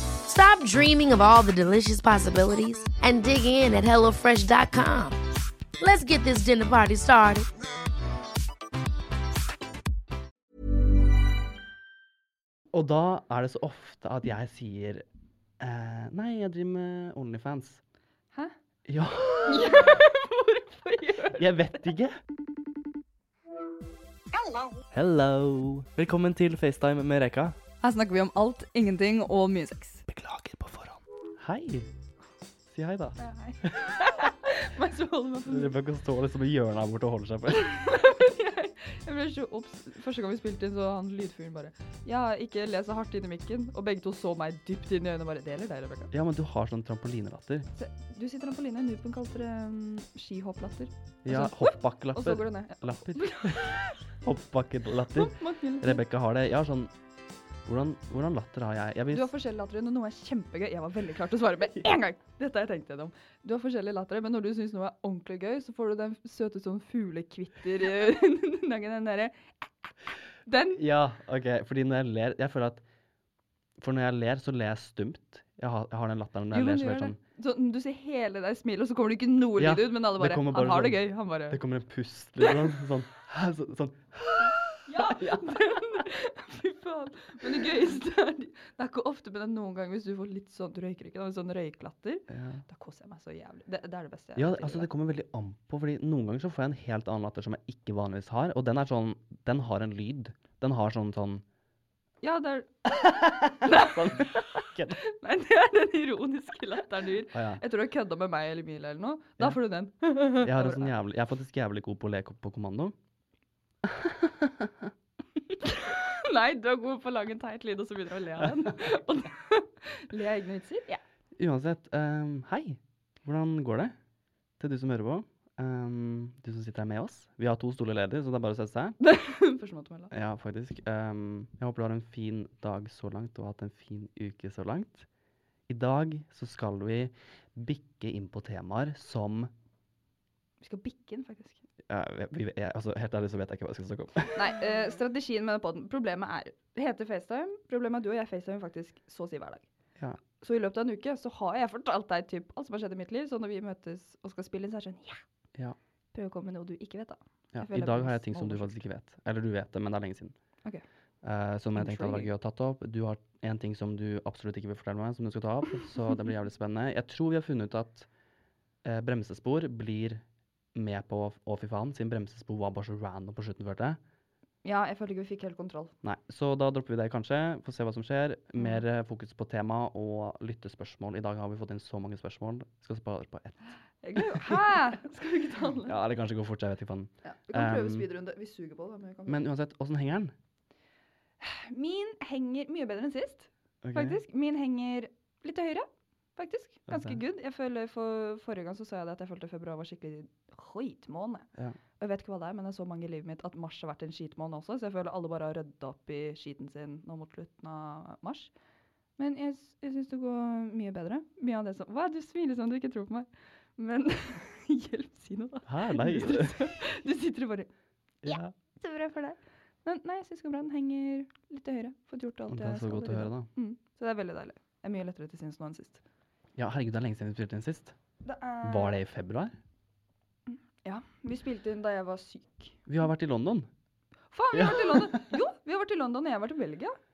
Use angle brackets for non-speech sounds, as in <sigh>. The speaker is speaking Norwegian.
Stop dreaming of all the delicious possibilities and dig in at HelloFresh.com. Let's get this dinner party started. Og da er det så ofte at jeg sier eh, Nei, jeg driver med Onlyfans. Hæ? Ja, <laughs> Hvorfor gjør du jeg vet ikke. Hello. Velkommen til FaceTime med Reka. Her snakker vi om alt, ingenting og mye sex. Beklager på forhånd. Hei. Si hei, da. Ja, du <laughs> holder meg på Rebekka står liksom i hjørnet her borte og holder seg på. <laughs> jeg, ble så obs. Første gang vi spilte inn, så han lydfuglen bare Ja, ikke så hardt inn i mikken. Og begge to så meg dypt inn i øynene og bare Det gjelder deg, Rebekka. Ja, men du har sånn trampolinelatter. Se, Du sier trampoline. Nupen kalte det um, skihopplatter. Ja, Og så- Og så går det ned. Ja. Lapper. <laughs> Hoppbakkelatter. Rebekka har det. Jeg har sånn hvordan, hvordan latter har jeg? jeg Du har forskjellige latter, Når noe er kjempegøy Jeg var veldig klar til å svare med <laughs> en gang! Dette har jeg tenkt gjennom. Du har forskjellige latter, men når du syns noe er ordentlig gøy, så får du den søte sånn fuglekvitter eh, <laughs> Den derre Den! Ja, OK. Fordi når jeg ler Jeg føler at For når jeg ler, så ler jeg stumt. Jeg har, jeg har den latteren når jeg jo, ler som helt sånn Så, du ser hele deg smile, og så kommer det ikke noe Ja, ut, men alle bare, bare, Han har har det sånn- gøy. Han bare Det kommer en pust, liksom. <laughs> Sånn. sånn, sånn. Ja! Fy faen. Men det gøyeste er Det er ikke ofte, men det er noen ganger hvis du får litt sånn røyker ikke, sånn røyklatter. Ja. Da koser jeg meg så jævlig. Det, det er det beste jeg Ja, vet, altså det kommer veldig an på, fordi noen ganger så får jeg en helt annen latter som jeg ikke vanligvis har, og den er sånn Den har en lyd. Den har sånn sånn Ja, det er sånn. <laughs> Nei, det er den ironiske latteren du gir. Ah, ja. Tror du har kødda med meg eller Mila eller noe. Da Ja. får du den. Jeg, har sånn <laughs> jævlig, jeg er faktisk jævlig god på å le på kommando. <laughs> <laughs> Nei, du er god på å lage en teit lyd, og så begynner du å le av den. <laughs> Og <laughs> le av egne vitser? Ja. Uansett, um, hei. Hvordan går det? Til du som hører på. Um, du som sitter her med oss. Vi har to stoler ledig, så det er bare å sette seg. Ja, faktisk. Um, jeg håper du har en fin dag så langt, og har hatt en fin uke så langt. I dag så skal vi bikke inn på temaer som Vi skal bikke inn, faktisk. Ja, jeg, jeg, altså, Helt ærlig så vet jeg ikke hva jeg skal snakke om. <laughs> Nei, uh, strategien med poden. Problemet er Det heter FaceTime. Problemet er at du og jeg FaceTime faktisk så å si hver dag. Ja. Så i løpet av en uke så har jeg fortalt deg typ alt som har skjedd i mitt liv. Så når vi møtes og skal spille inn, så er det sånn Ja, Ja. prøv å komme med noe du ikke vet, da. Ja, I dag har jeg ting som du faktisk ikke vet. Eller du vet det, men det er lenge siden. Okay. Uh, som jeg tenkte hadde vært gøy å tatt opp. Du har en ting som du absolutt ikke vil fortelle meg, som du skal ta opp. Så det blir jævlig spennende. Jeg tror vi har funnet ut at uh, bremsespor blir med på Å, fy faen, siden bremsespor var bare så random på slutten, følte jeg. Ja, jeg følte ikke vi fikk helt kontroll. Nei, så da dropper vi det kanskje. Får se hva som skjer. Mm. Mer eh, fokus på tema og lyttespørsmål. I dag har vi fått inn så mange spørsmål. Skal spare på ett. Hæ?! <laughs> Skal vi ikke ta alle? Ja, eller kanskje gå fort, jeg vet ikke faen. Ja, vi kan prøve Um, speedrunde. Vi suger på det. Men, vi kan Men uansett, åssen henger den? Min henger mye bedre enn sist, okay. faktisk. Min henger litt til høyre, faktisk. Ganske good. Jeg føler for Forrige gang så sa jeg det at jeg følte februar var skikkelig skitmåned. Ja. Jeg vet ikke hva det er, men jeg så mange i livet mitt at mars har vært en skitmåned også, så jeg føler alle bare har rydda opp i skiten sin nå mot slutten av mars. Men jeg, jeg syns det går mye bedre. Mye av det som Hva? Du smiler som du ikke tror på meg. Men <laughs> hjelp, si noe, da. Hæ, nei. Du sitter og bare Ja. Så bra for deg. Men nei, jeg syns det går bra. Den henger litt til høyre. Fått gjort alt Det er jeg så skal godt å høre, da. Mm. Så det er veldig deilig. Det er mye lettere til sinns nå enn sist. Ja, herregud, det er lenge siden vi spilte inn sist. Det er Var det i februar? Ja. Vi spilte inn da jeg var syk. Vi har vært i London. Faen, vi har vært i London! <laughs> Jo, vi har vært i London, og jeg har vært i Belgia.